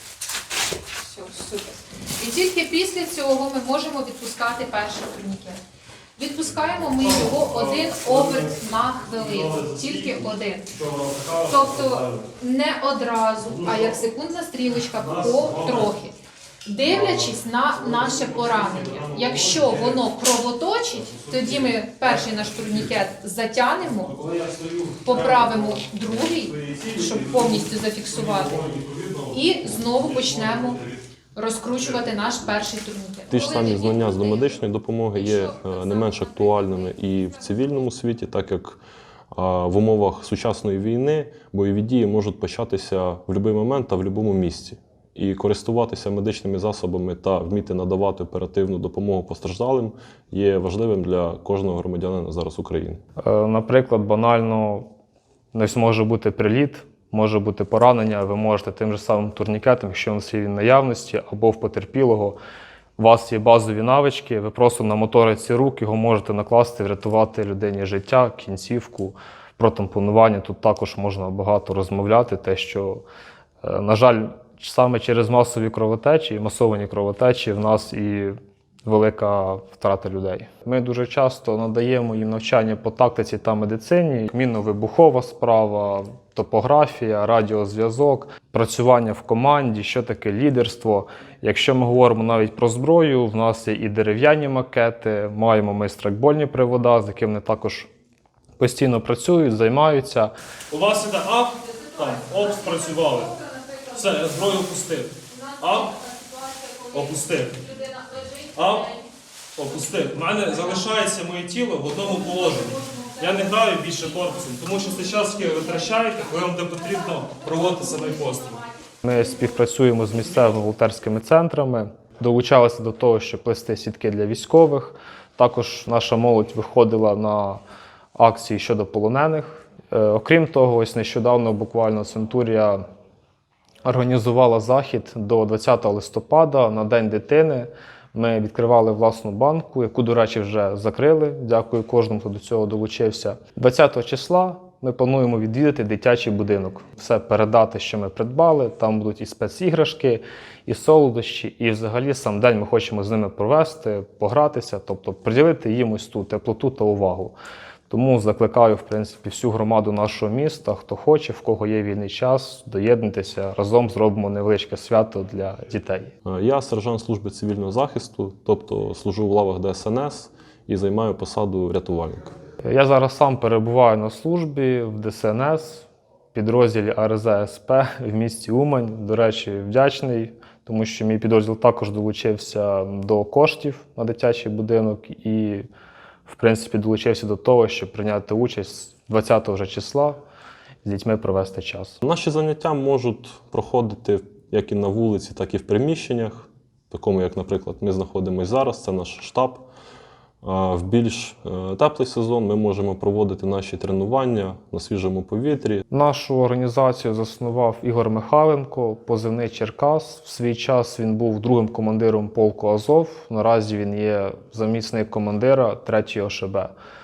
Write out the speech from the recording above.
Все, супер. І тільки після цього ми можемо відпускати перший турнікет. Відпускаємо ми його один оберт на хвилину, тільки один. Тобто не одразу, а як секундна стрілочка потрохи. Дивлячись на наше поранення. Якщо воно кровоточить, тоді ми перший наш турнікет затягнемо, поправимо другий, щоб повністю зафіксувати, і знову почнемо розкручувати наш перший турнікет. Ті ж самі знання з домедичної допомоги є е, не менш актуальними і в цивільному світі, так як в умовах сучасної війни бойові дії можуть початися в будь-який момент та в будь-якому місці. І користуватися медичними засобами та вміти надавати оперативну допомогу постраждалим є важливим для кожного громадянина зараз України. Е, Наприклад, банально ось може бути приліт, може бути поранення, ви можете тим же самим турнікетом, якщо він свій в наявності, або в потерпілого. У вас є базові навички, ви просто на моториці рук його можете накласти, врятувати людині життя, кінцівку, протампонування. Тут також можна багато розмовляти, те, що, е, на жаль, саме через масові кровотечі, масовані кровотечі в нас і велика втрата людей. Ми дуже часто надаємо їм навчання по тактиці та медицині, мінно-вибухова справа, топографія, радіозв'язок, працювання в команді, що таке лідерство. Якщо ми говоримо навіть про зброю, в нас є і дерев'яні макети, маємо ми страйкбольні привода, з якими також постійно працюють, займаються. У вас іде ап, там, оп, спрацювали. Все, я зброю опустив. Ап, опустив. Ап, опустив. У мене залишається моє тіло в одному положенні. Я не граю більше корпусом, тому що цей час, який ви витрачаєте, коли вам де потрібно проводити самий постріл. Ми співпрацюємо з місцевими волонтерськими центрами, долучалися до того, щоб плести сітки для військових. Також наша молодь виходила на акції щодо полонених. Е, Окрім того, ось нещодавно буквально Центурія організувала захід до 20 листопада на День дитини. Ми відкривали власну банку, яку, до речі, вже закрили. Дякую кожному, хто до цього долучився. 20 числа ми плануємо відвідати дитячий будинок. Все передати, що ми придбали. Там будуть і спеціграшки, і солодощі. І взагалі сам день ми хочемо з ними провести, погратися, тобто приділити їм ось ту теплоту та увагу. Тому закликаю, в принципі, всю громаду нашого міста, хто хоче, в кого є вільний час, доєднуйтеся, разом зробимо невеличке свято для дітей. Е, Я сержант служби цивільного захисту, тобто служу в лавах ДСНС і займаю посаду рятувальника. Я зараз сам перебуваю на службі в ДСНС, підрозділі АРЗ СП в місті Умань. До речі, вдячний, тому що мій підрозділ також долучився до коштів на дитячий будинок і, в принципі, долучився до того, щоб прийняти участь 20 вже числа з дітьми провести час. Наші заняття можуть проходити як і на вулиці, так і в приміщеннях, такому, як, наприклад, ми знаходимося зараз, це наш штаб. В більш е, теплий сезон ми можемо проводити наші тренування на свіжому повітрі. Нашу організацію заснував Ігор Михайленко, позивний Черкас. В свій час він був другим командиром полку Азов. Наразі він є замісник командира 3 ОШБ.